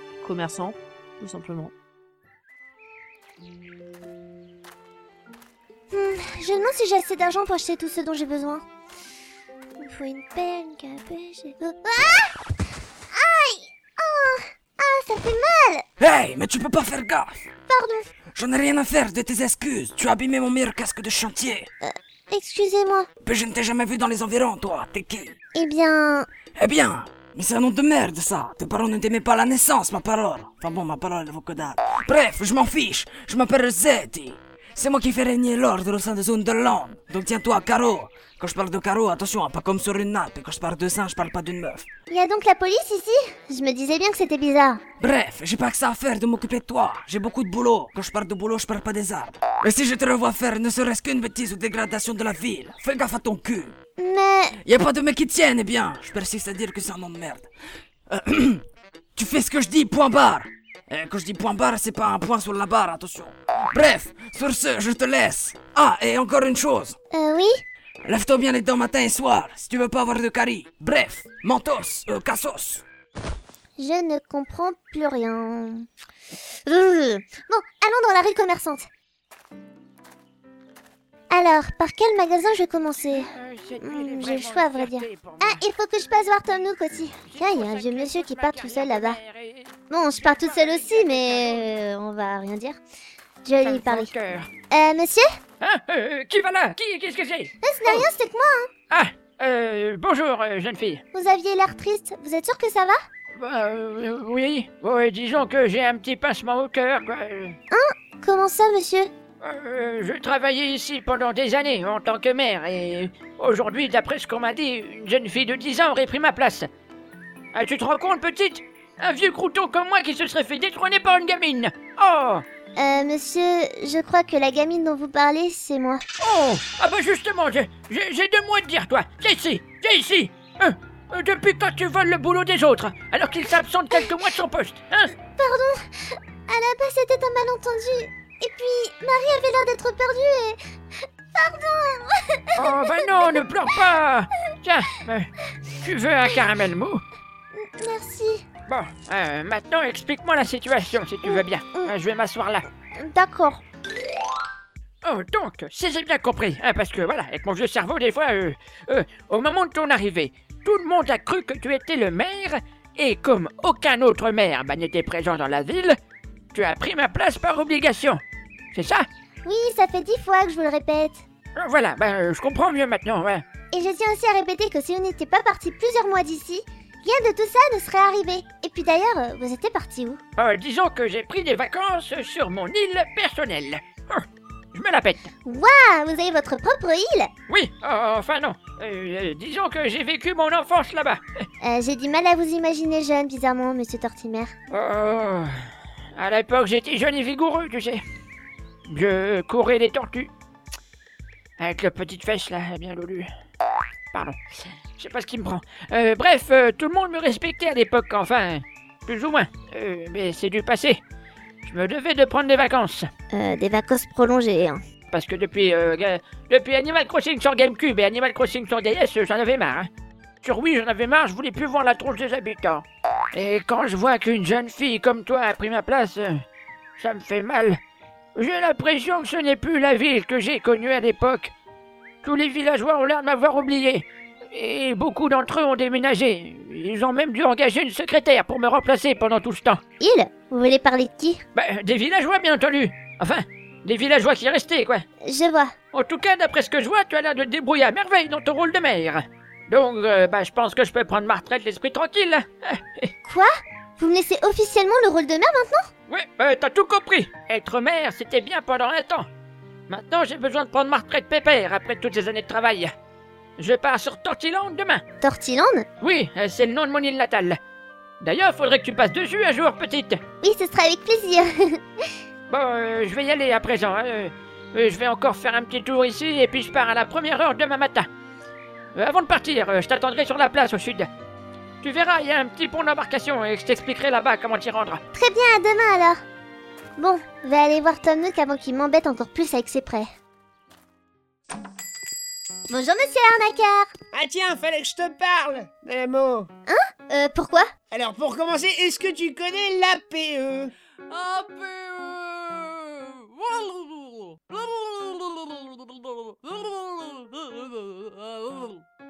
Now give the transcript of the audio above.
commerçants, tout simplement. Hmm, je me demande si j'ai assez d'argent pour acheter tout ce dont j'ai besoin. Il me faut une pelle, une capuche... et- Ah Aïe Oh Ah, ça fait mal Hey, mais tu peux pas faire gaffe Pardon J'en ai rien à faire de tes excuses, tu as abîmé mon meilleur casque de chantier. Excusez-moi. Mais je ne t'ai jamais vu dans les environs, toi, t'es qui Eh bien... Eh bien, mais c'est un nom de merde ça Tes parents ne t'aimaient pas à la naissance, ma parole Enfin bon, ma parole elle vaut que dalle. Bref, je m'en fiche, je m'appelle Zeti C'est moi qui fais régner l'ordre au sein des zones de l'homme Donc tiens-toi, Caro Quand je parle de Caro, attention, hein, pas comme sur une nappe Et quand je parle de sein, je parle pas d'une meuf Il y a donc la police ici Je me disais bien que c'était bizarre. Bref, j'ai pas que ça à faire de m'occuper de toi. J'ai beaucoup de boulot. Quand je parle de boulot, je parle pas des arbres. Et si je te revois faire ne serait-ce qu'une bêtise ou dégradation de la ville, fais gaffe à ton cul. Mais... Y a pas de mec qui tienne, eh bien. Je persiste à dire que c'est un nom de merde. Euh, tu fais ce que je dis, point barre. Euh, quand je dis point barre, c'est pas un point sur la barre, attention. Bref, sur ce, je te laisse. Ah, et encore une chose. Euh, oui Lève-toi bien les dents matin et soir, si tu veux pas avoir de caries. Bref, mentos, euh, cassos. Je ne comprends plus rien. Euh, Bon, allons dans la rue commerçante. Alors, par quel magasin je vais commencer Hmm, J'ai le choix, à vrai dire. Ah, il faut que je passe voir Tom Nook aussi. Tiens, il y a un vieux monsieur qui part tout seul là-bas. Bon, je pars toute seule aussi, mais euh, on va rien dire. Je vais lui parler. Euh, monsieur Hein euh, Qui va là Qui Qu'est-ce que c'est Eh, Ce n'est rien, c'était que moi. Ah euh, Bonjour, euh, jeune fille. Vous aviez l'air triste. Vous êtes sûr que ça va Bah, euh, oui, oui, disons que j'ai un petit pincement au cœur. quoi. Euh, Comment ça, monsieur euh, je travaillais ici pendant des années en tant que maire et aujourd'hui, d'après ce qu'on m'a dit, une jeune fille de 10 ans aurait pris ma place. Ah, tu te rends compte, petite Un vieux crouton comme moi qui se serait fait détrôner par une gamine Oh Euh, monsieur, je crois que la gamine dont vous parlez, c'est moi. Oh Ah bah justement, j'ai j'ai- j'ai deux mots à te dire, toi Viens ici Viens ici Hein Euh, Depuis quand tu voles le boulot des autres, alors qu'il s'absente quelques mois de son poste, hein Pardon, à la base c'était un malentendu. Et puis, Marie avait l'air d'être perdue et... Pardon Oh bah non, ne pleure pas Tiens, euh, tu veux un caramel mou Merci. Bon, euh, maintenant explique-moi la situation, si tu veux bien. Euh, je vais m'asseoir là. D'accord. Oh, donc, si j'ai bien compris, hein, parce que voilà, avec mon vieux cerveau, des fois, euh, euh, au moment de ton arrivée, tout le monde a cru que tu étais le maire, et comme aucun autre maire bah, n'était présent dans la ville, tu as pris ma place par obligation. C'est ça Oui, ça fait dix fois que je vous le répète. Euh, Voilà, bah, euh, je comprends mieux maintenant, ouais. Et je tiens aussi à répéter que si on n'était pas parti plusieurs mois d'ici, rien de tout ça ne serait arrivé. Et puis d'ailleurs, euh, vous étiez parti où Euh, disons que j'ai pris des vacances sur mon île personnelle. Oh, je me la pète. Ah, vous avez votre propre île Oui, euh, enfin non. Euh, euh, disons que j'ai vécu mon enfance là-bas. Euh, J'ai du mal à vous imaginer jeune, bizarrement, monsieur Tortimer. Oh, à l'époque, j'étais jeune et vigoureux, tu sais. Je courais les tortues. Avec la petite fesse, là, bien loulue. Pardon, je sais pas ce qui me prend. Euh, bref, euh, tout le monde me respectait à l'époque, enfin, plus ou moins. Euh, mais c'est du passé. Je me devais de prendre des vacances. Euh, des vacances prolongées, hein. Parce que depuis, euh, ga- depuis Animal Crossing sur GameCube et Animal Crossing sur DS, euh, j'en avais marre. hein. Sur Wii, j'en avais marre, je voulais plus voir la tronche des habitants. Et quand je vois qu'une jeune fille comme toi a pris ma place, euh, ça me fait mal. J'ai l'impression que ce n'est plus la ville que j'ai connue à l'époque. Tous les villageois ont l'air de m'avoir oublié. Et beaucoup d'entre eux ont déménagé. Ils ont même dû engager une secrétaire pour me remplacer pendant tout ce temps. Île Vous voulez parler de qui Bah, euh, des villageois, bien entendu. Enfin, des villageois qui restaient, quoi. Je vois. En tout cas, d'après ce que je vois, tu as l'air de te débrouiller à merveille dans ton rôle de maire. Donc, euh, bah, je pense que je peux prendre ma retraite l'esprit tranquille. Quoi Vous me laissez officiellement le rôle de mère Ouais, bah, t'as tout compris. Être maire, c'était bien pendant un temps. Maintenant, j'ai besoin de prendre ma retraite pépère après toutes ces années de travail. Je pars sur Tortiland demain. maintenant Tortiland Oui, euh, c'est le nom de mon île natale. D'ailleurs, faudrait que tu passes dessus un jour, petite. Oui, ce sera avec plaisir. Bon, euh, je vais y aller à présent. hein, euh, euh, je vais encore faire un petit tour ici et puis je pars à la première heure demain matin. Euh, avant de partir, euh, je t'attendrai sur la place au sud. Tu verras, il y a un petit pont d'embarcation et je t'expliquerai là-bas comment t'y rendre. Très bien, à demain alors. Bon, je vais aller voir Tom Nook avant qu'il m'embête encore plus avec ses prêts. Bonjour, monsieur l'arnaqueur Ah tiens, fallait que je te parle, Nemo. Euh, pourquoi Alors pour commencer, est-ce que tu connais E? l'APE